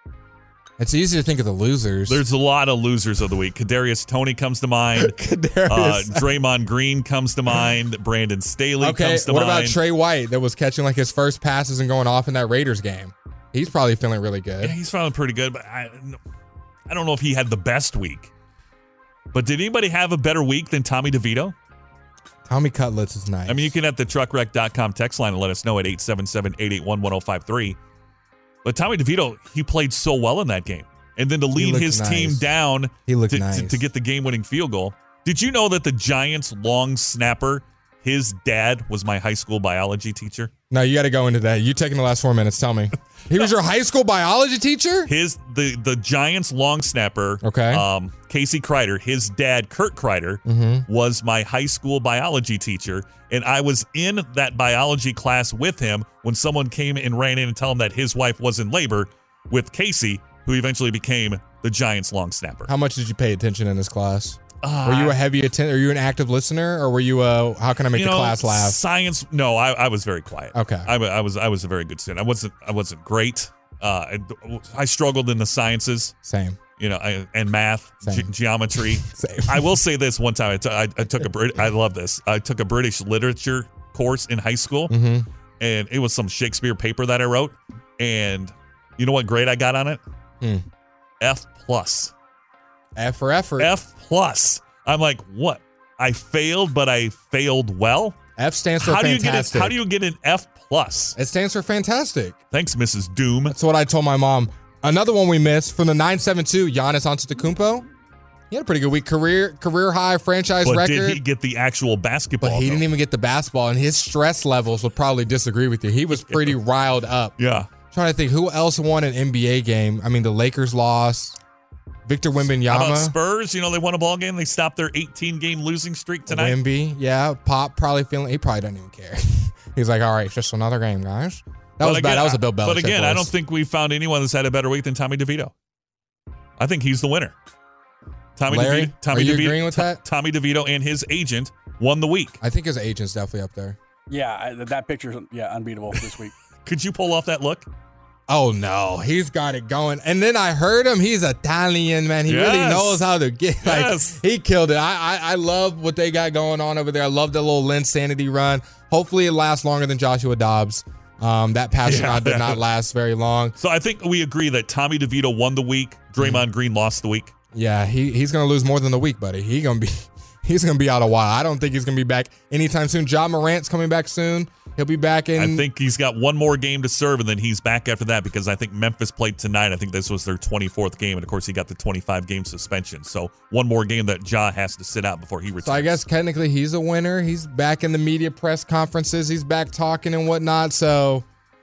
It's easy to think of the losers. There's a lot of losers of the week. Kadarius Tony comes to mind. Uh, Kadarius. Draymond Green comes to mind. Brandon Staley Okay, comes to what mind. about Trey White that was catching like his first passes and going off in that Raiders game? He's probably feeling really yeah, good. he's feeling pretty good, but I, I don't know if he had the best week. But did anybody have a better week than Tommy DeVito? Tommy Cutlets is nice. I mean, you can at the truckwreck.com text line and let us know at 877 881 1053. But Tommy DeVito, he played so well in that game. And then to lead looked his team nice. down He looked to, to- nice. to get the game winning field goal. Did you know that the Giants' long snapper, his dad was my high school biology teacher? no, you got to go into that. You taking the last four minutes? Tell me. He was your high school biology teacher. His the the Giants long snapper, Okay. um, Casey Kreider, his dad Kurt Kreider Mm-hmm. was my high school biology teacher, and I was in that biology class with him when someone came and ran in and tell him that his wife was in labor with Casey, who eventually became the Giants long snapper. How much did you pay attention in this class? Uh, were you a heavy attend? Are you an active listener, or were you a? How can I make you the know, class laugh? Science? No, I, I was very quiet. Okay. I, wa- I was I was a very good student. I wasn't I wasn't great. Uh, I struggled in the sciences, Same. you know, I- and math, ge- Same. geometry. Same. I will say this one time I, t- I, I took a Brit- I love this. I took a British literature course in high school, Mm-hmm. and it was some Shakespeare paper that I wrote. And you know what grade I got on it? Hmm. F plus. F for effort. F, F plus. I'm like, what? I failed, but I failed well. stands for how do you get? fantastic. A, how do you get an F plus? It stands for fantastic. Thanks, Mrs. Doom. That's what I told my mom. Another one we missed from the 972, Giannis Antetokounmpo. He had a pretty good week. Career career high franchise But record. did he get the actual basketball? but he though? didn't even get the basketball, and his stress levels would probably disagree with you. He was pretty riled up. Yeah. Trying to think who else won an NBA game. I mean, the Lakers lost. Victor How about Wembanyama, Spurs? You know, they won a ball game. They stopped their 18 game losing streak tonight. Wemby. Yeah, Pop probably feeling. He probably doesn't even care. He's like, all right, it's just another game, guys. That was bad. That was a Bill Belichick. But again, I voice. don't think we found anyone that's had a better week than Tommy DeVito. I think he's the winner. Tommy Larry, DeVito. Tommy are you DeVito, agreeing with To- that? Tommy DeVito and his agent won the week. I think his agent's definitely up there. Yeah, I, that picture's yeah unbeatable this week. Could you pull off that look? Oh no, he's got it going. And then I heard him. He's Italian, man. He really Yes. knows how to get. Like Yes. he killed it. I, I I love what they got going on over there. I love that little Lynn sanity run. Hopefully, it lasts longer than Joshua Dobbs. Um, that passion Yeah. rod did not last very long. So I think we agree that Tommy DeVito won the week. Mm-hmm. Draymond Green lost the week. Yeah, he he's gonna lose more than the week, buddy. He gonna be he's gonna be out a while. I don't think he's gonna be back anytime soon. John Morant's coming back soon. He'll be back in. I think he's got one more game to serve, and then he's back after that because I think Memphis played tonight. I think this was their 24th game, and of course he got the 25 game suspension. So one more game that Ja has to sit out before he returns. So I guess technically he's a winner. He's back in the media press conferences. He's back talking and whatnot. So